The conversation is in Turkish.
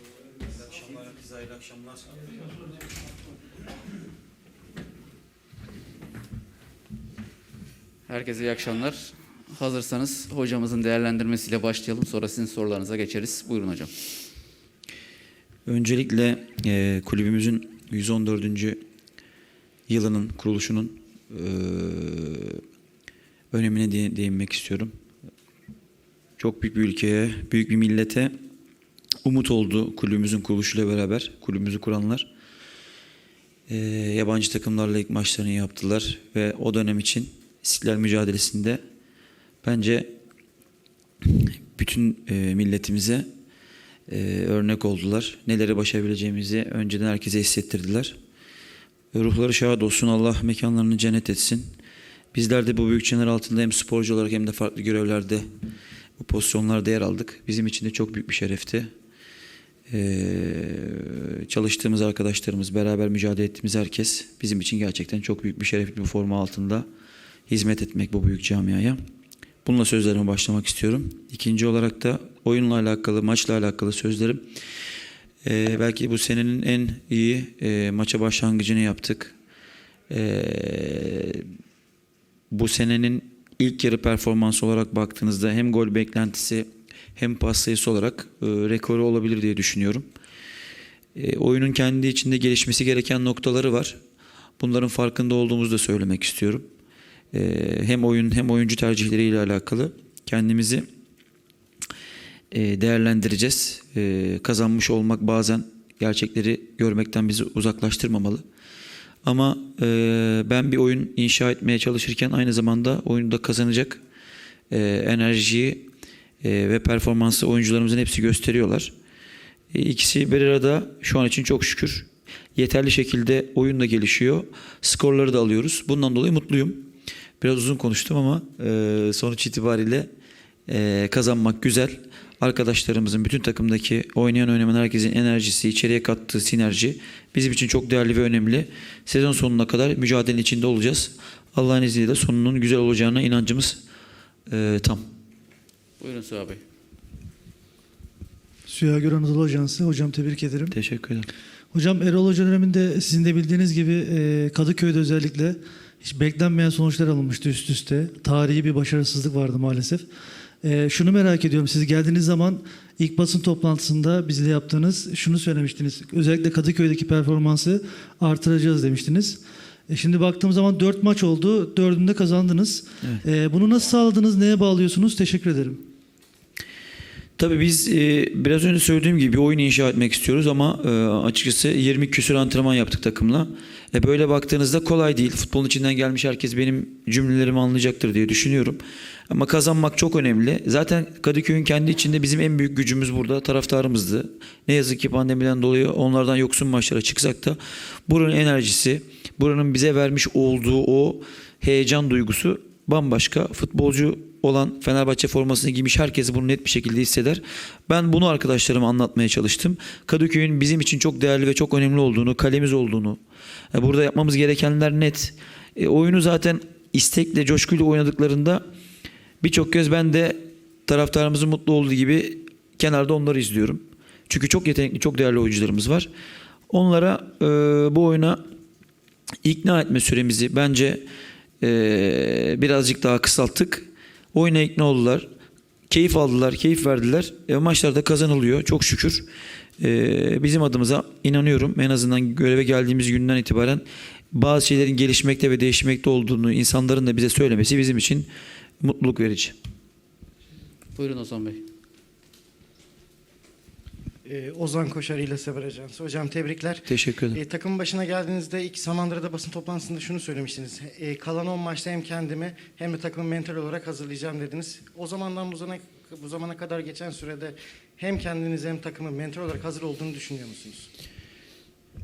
İyi akşamlar herkese, hayırlı akşamlar. Herkese iyi akşamlar. Hazırsanız hocamızın değerlendirmesiyle başlayalım. Sonra sizin sorularınıza geçeriz. Buyurun hocam. Öncelikle e, kulübümüzün 114. yılının kuruluşunun e, önemine değin- değinmek istiyorum. Çok büyük bir ülkeye, büyük bir millete umut oldu kulübümüzün kuruluşuyla beraber, kulübümüzü kuranlar. E, yabancı takımlarla ilk maçlarını yaptılar ve o dönem için İstiklal mücadelesinde bence bütün e, milletimize e, örnek oldular. Neleri başarabileceğimizi önceden herkese hissettirdiler. Ruhları şad olsun. Allah mekanlarını cennet etsin. Bizler de bu büyük çanar altında hem sporcu olarak hem de farklı görevlerde bu pozisyonlarda yer aldık. Bizim için de çok büyük bir şerefti. Ee, çalıştığımız arkadaşlarımız, beraber mücadele ettiğimiz herkes bizim için gerçekten çok büyük bir şeref bu forma altında hizmet etmek bu büyük camiaya. Bununla sözlerime başlamak istiyorum. İkinci olarak da oyunla alakalı, maçla alakalı sözlerim. Ee, belki bu senenin en iyi e, maça başlangıcını yaptık. Ee, bu senenin ilk yarı performansı olarak baktığınızda hem gol beklentisi hem pas sayısı olarak e, rekoru olabilir diye düşünüyorum. E, oyunun kendi içinde gelişmesi gereken noktaları var. Bunların farkında olduğumuzu da söylemek istiyorum. E, hem oyun hem oyuncu tercihleriyle alakalı kendimizi e, değerlendireceğiz. E, kazanmış olmak bazen gerçekleri görmekten bizi uzaklaştırmamalı. Ama e, ben bir oyun inşa etmeye çalışırken aynı zamanda oyunda kazanacak e, enerjiyi e, ve performansı oyuncularımızın hepsi gösteriyorlar. E, ikisi bir arada şu an için çok şükür yeterli şekilde oyun da gelişiyor. Skorları da alıyoruz. Bundan dolayı mutluyum. Biraz uzun konuştum ama e, sonuç itibariyle e, kazanmak güzel. Arkadaşlarımızın bütün takımdaki oynayan oynayan herkesin enerjisi, içeriye kattığı sinerji bizim için çok değerli ve önemli. Sezon sonuna kadar mücadelenin içinde olacağız. Allah'ın izniyle sonunun güzel olacağına inancımız e, tam. Buyurun Suha Bey. Süha Gör Anadolu Ajansı. Hocam tebrik ederim. Teşekkür ederim. Hocam Erol Hoca döneminde sizin de bildiğiniz gibi e, Kadıköy'de özellikle hiç beklenmeyen sonuçlar alınmıştı üst üste. Tarihi bir başarısızlık vardı maalesef. E, şunu merak ediyorum. Siz geldiğiniz zaman ilk basın toplantısında bizle yaptığınız şunu söylemiştiniz. Özellikle Kadıköy'deki performansı artıracağız demiştiniz. E, şimdi baktığım zaman dört maç oldu. Dördünde kazandınız. E, bunu nasıl sağladınız? Neye bağlıyorsunuz? Teşekkür ederim. Tabii biz e, biraz önce söylediğim gibi oyun inşa etmek istiyoruz ama e, açıkçası 20 küsur antrenman yaptık takımla. E, böyle baktığınızda kolay değil. Futbolun içinden gelmiş herkes benim cümlelerimi anlayacaktır diye düşünüyorum. Ama kazanmak çok önemli. Zaten Kadıköy'ün kendi içinde bizim en büyük gücümüz burada taraftarımızdı. Ne yazık ki pandemiden dolayı onlardan yoksun maçlara çıksak da buranın enerjisi, buranın bize vermiş olduğu o heyecan duygusu bambaşka. Futbolcu olan Fenerbahçe formasını giymiş herkes bunu net bir şekilde hisseder. Ben bunu arkadaşlarıma anlatmaya çalıştım. Kadıköy'ün bizim için çok değerli ve çok önemli olduğunu, kalemiz olduğunu, e, burada yapmamız gerekenler net. E, oyunu zaten istekle, coşkuyla oynadıklarında birçok kez ben de taraftarımızın mutlu olduğu gibi kenarda onları izliyorum. Çünkü çok yetenekli, çok değerli oyuncularımız var. Onlara e, bu oyuna ikna etme süremizi bence e, birazcık daha kısalttık. Oyuna ikna oldular. Keyif aldılar, keyif verdiler. E, maçlarda kazanılıyor çok şükür. E, bizim adımıza inanıyorum. En azından göreve geldiğimiz günden itibaren bazı şeylerin gelişmekte ve değişmekte olduğunu insanların da bize söylemesi bizim için mutluluk verici. Buyurun Ozan Bey. Ee, Ozan Koşar ile Sever Ajansı. Hocam tebrikler. Teşekkür ederim. Ee, takım başına geldiğinizde ilk Samandıra'da basın toplantısında şunu söylemiştiniz. Ee, kalan 10 maçta hem kendimi hem de takımı mental olarak hazırlayacağım dediniz. O zamandan bu zamana, bu zamana kadar geçen sürede hem kendinizi hem takımı mental olarak hazır olduğunu düşünüyor musunuz?